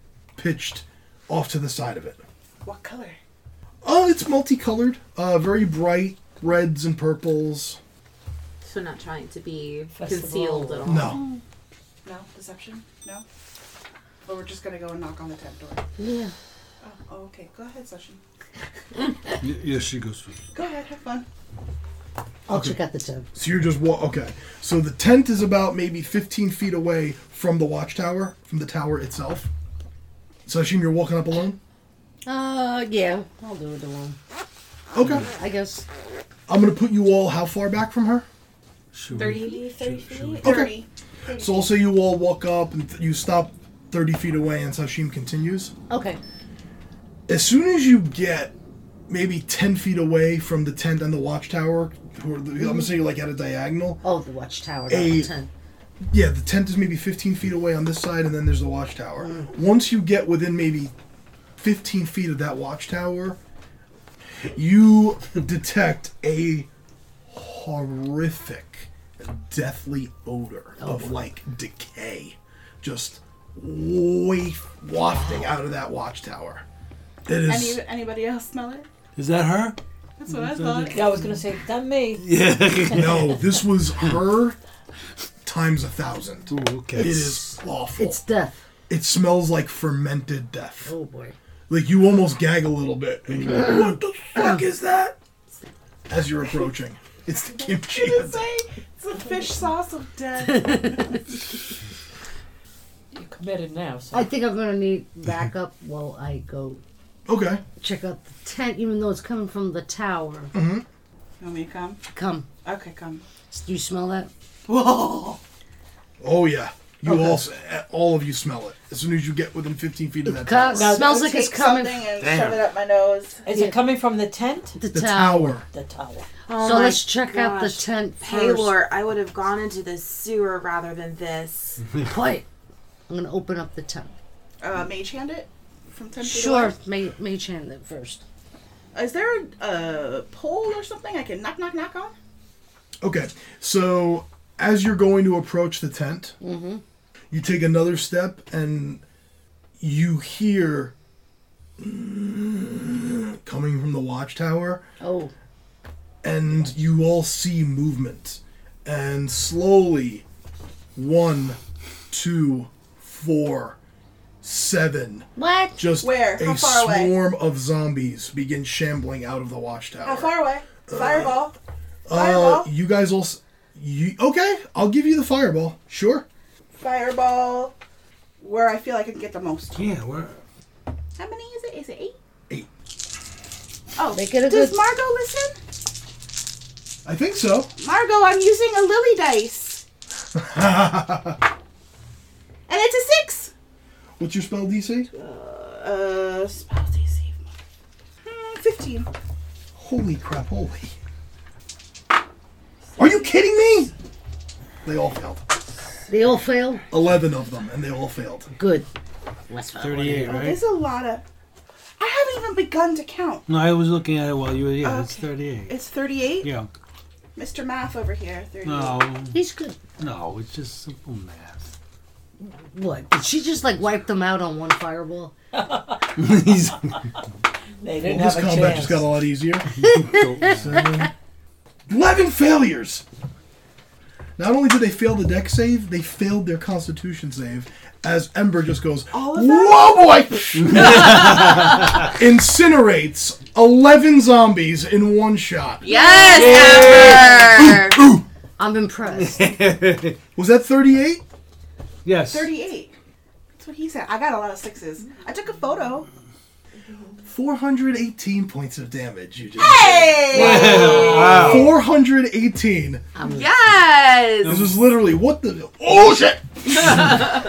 pitched off to the side of it. What color? Oh, it's multicolored. Uh, very bright reds and purples. So not trying to be Festival. concealed at all. No. No deception. No. But we're just gonna go and knock on the tent door. Yeah. Oh, oh okay. Go ahead, Session. Y- yes, she goes first. Go ahead, have fun. I'll check out the tub. So you're just wa- okay. So the tent is about maybe 15 feet away from the watchtower, from the tower itself. So I assume you're walking up alone. Uh, yeah. I'll do it alone. Okay. I guess. I'm gonna put you all how far back from her? Should we- 30 Maybe 30 feet? Thirty. So I'll say you all walk up and th- you stop 30 feet away, and Sashim continues. Okay. As soon as you get maybe 10 feet away from the tent and the watchtower, or the, I'm gonna say you're like at a diagonal. Oh, the watchtower. A- Hey. Ten. Yeah, the tent is maybe 15 feet away on this side, and then there's the watchtower. Once you get within maybe 15 feet of that watchtower, you detect a horrific, deathly odor of like decay just wa- wafting out of that watchtower. It is. Any, anybody else smell it? Is that her? That's what I thought. Yeah, I was gonna say that me. Yeah. no, this was her times a thousand. Ooh, It okay. is awful. It's death. it smells like fermented death. Oh boy. Like you almost gag a little bit. And you're like, what the fuck is that? As you're approaching, it's the kimchi. Did it say it's a fish sauce of death? You committed now, so I think I'm gonna need Mm-hmm. backup while I go Okay. check out the tent, even though it's coming from the tower. you want me to come? Come. Okay, come. Do you smell that? Whoa! Oh yeah. You all, s- all of you smell it as soon as you get within 15 feet of that Cause tower. Now, smells like it's Take coming something from and Damn. shove it up my nose. is Yeah. it coming from the tent? the, The tower. tower. The tower. So let's check out the Oh gosh. tent Oh first. Paylor, I would have gone into the sewer rather than this. Quiet. I'm gonna open up the tent. Uh, mage hand it from ten feet away. Sure, may may hand it first. Is there a uh, pole or something I can knock, knock, knock on? Okay. So as you're going to approach the tent, you take another step and you hear coming from the watchtower. Oh, and you all see movement. And slowly, one, two, four, seven. what? Just Where? How a far away? swarm of zombies begin shambling out of the watchtower. How far Uh, away? Fireball. Uh, Fireball. you guys all. s- You, okay, I'll give you the fireball. Sure. Fireball. Where I feel I can get the most. Yeah, where? How many is it? Is it eight? Eight. Oh, Make it a does good- Margot listen? I think so. Margot, I'm using a lily dice, and it's a six. What's your spell DC? Uh, spell DC. Hmm, Fifteen. Holy crap, holy. Are you kidding me? They all failed. They all fail. 11 of them, and they all failed. Good. Let's find one. 38, right? There's a lot of. I haven't even begun to count. No, I was looking at it while you were. Yeah, it's Okay. 38. It's thirty-eight. Yeah. Mr. Math over here. Thirty-eight. No, He's good. no, it's just simple math. What? Did she just like wipe them out on one fireball? He's- They didn't This have a combat chance. just got a lot easier. Seven. Eleven failures. Not only did they fail the deck save, they failed their Constitution save. As Ember just goes, All of them? "Whoa, boy!" incinerates eleven zombies in one shot. Yes, Amber! I'm impressed. Was that thirty-eight? yes. 38. That's what he said. I got a lot of sixes. I took a photo. Four hundred eighteen points of damage. You just Hey! four hundred eighteen. Yes! This is literally what the oh shit.